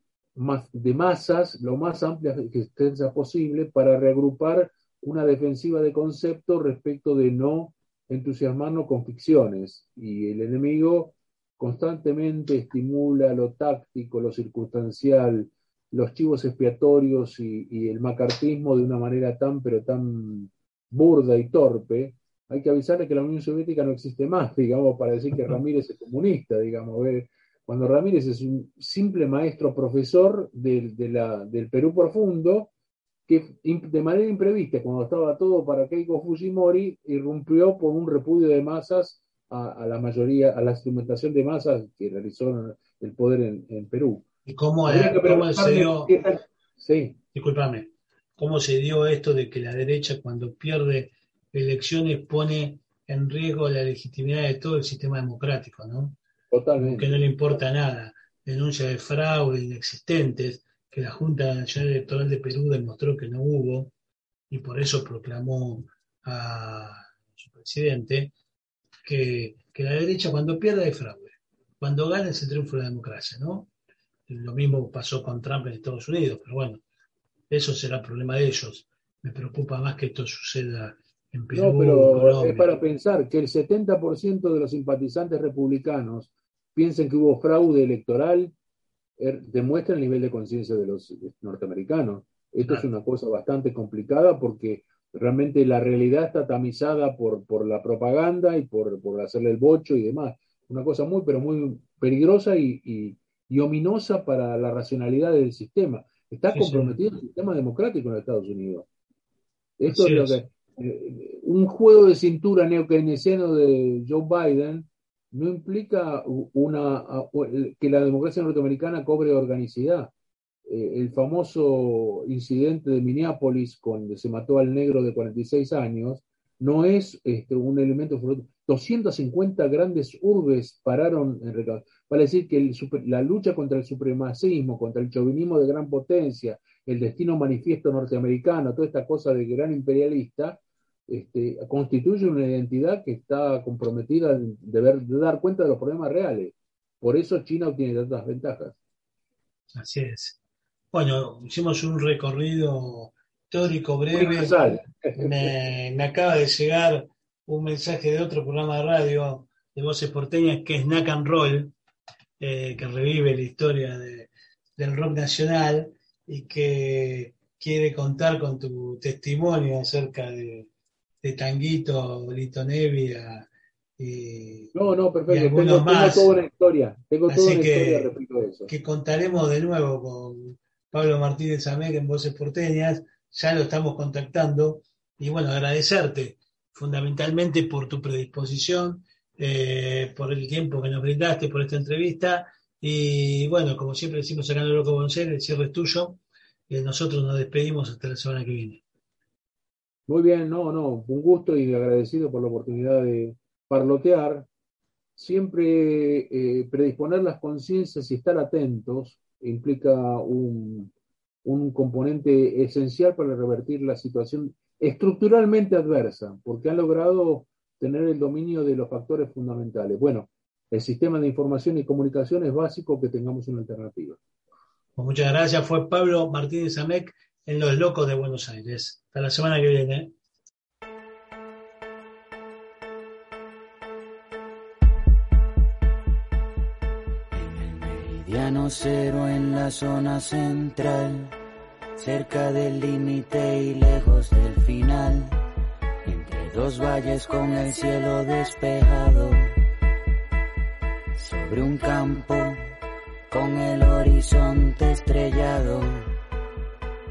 de masas lo más amplias y extensas posible para reagrupar una defensiva de concepto respecto de no entusiasmarnos con ficciones. Y el enemigo constantemente estimula lo táctico, lo circunstancial, los chivos expiatorios y, el macartismo de una manera tan, pero tan burda y torpe, hay que avisarle que la Unión Soviética no existe más, digamos, para decir que Ramírez es comunista, digamos. ¿ve? Cuando Ramírez es un simple maestro profesor de del Perú profundo, que de manera imprevista, cuando estaba todo para Keiko Fujimori, irrumpió por un repudio de masas a, a la mayoría, a la instrumentación de masas que realizó el poder en, en Perú. ¿Y cómo, cómo se dio, Sí, discúlpame, cómo se dio esto de que la derecha cuando pierde elecciones pone en riesgo la legitimidad de todo el sistema democrático, ¿no? totalmente. Que no le importa nada, denuncias de fraude inexistentes que la Junta Nacional Electoral de Perú demostró que no hubo y por eso proclamó a su presidente que, que la derecha cuando pierde es fraude, cuando gana es el triunfo de la democracia, ¿no? Lo mismo pasó con Trump en Estados Unidos, pero bueno, eso será problema de ellos. Me preocupa más que esto suceda en Perú, No, pero Colombia. es para pensar que el 70% de los simpatizantes republicanos piensen que hubo fraude electoral, demuestra el nivel de conciencia de los norteamericanos. Esto es Claro. una cosa bastante complicada porque realmente la realidad está tamizada por, por la propaganda y por, por hacerle el bocho y demás. Una cosa muy, pero muy peligrosa y, y- y ominosa para la racionalidad del sistema. Está Sí, comprometido el sistema democrático en Estados Unidos. Esto Así es lo es. que eh, un juego de cintura neokeynesiano de Joe Biden no implica una, que la democracia norteamericana cobre organicidad. Eh, el famoso incidente de Minneapolis, cuando se mató al negro de 46 años, no es este, un elemento. fruto- 250 grandes urbes pararon en para decir que la lucha contra el supremacismo, contra el chauvinismo de gran potencia, el destino manifiesto norteamericano, toda esta cosa de gran imperialista, este, constituye una identidad que está comprometida de dar cuenta de los problemas reales. Por eso China obtiene tantas ventajas. Así es. Bueno, hicimos un recorrido histórico breve. Me, me acaba de llegar un mensaje de otro programa de radio de Voces Porteñas que es Snack and Roll, eh, que revive la historia de- del rock nacional y que quiere contar con tu testimonio acerca de, de Tanguito, Lito Nevia y No, no, perfecto. Tengo, tengo más. toda una historia. Tengo Así toda una que- historia respecto a eso. que contaremos de nuevo con Pablo Martínez Amec en Voces Porteñas, ya lo estamos contactando, y bueno, agradecerte fundamentalmente por tu predisposición, eh, por el tiempo que nos brindaste, por esta entrevista, y bueno, como siempre decimos acá en el Loco Aires, el cierre es tuyo, y nosotros nos despedimos hasta la semana que viene. Muy bien, no, no, un gusto y agradecido por la oportunidad de parlotear siempre eh, predisponer las conciencias y estar atentos implica un, componente esencial para revertir la situación estructuralmente adversa, porque han logrado tener el dominio de los factores fundamentales. Bueno, el sistema de información y comunicación es básico que tengamos una alternativa. Muchas gracias. Fue Pablo Martínez Amec en Los Locos de Buenos Aires. Hasta la semana que viene. Meridiano cero en la zona central, cerca del límite y lejos del final, entre dos valles con el cielo despejado, sobre un campo con el horizonte estrellado.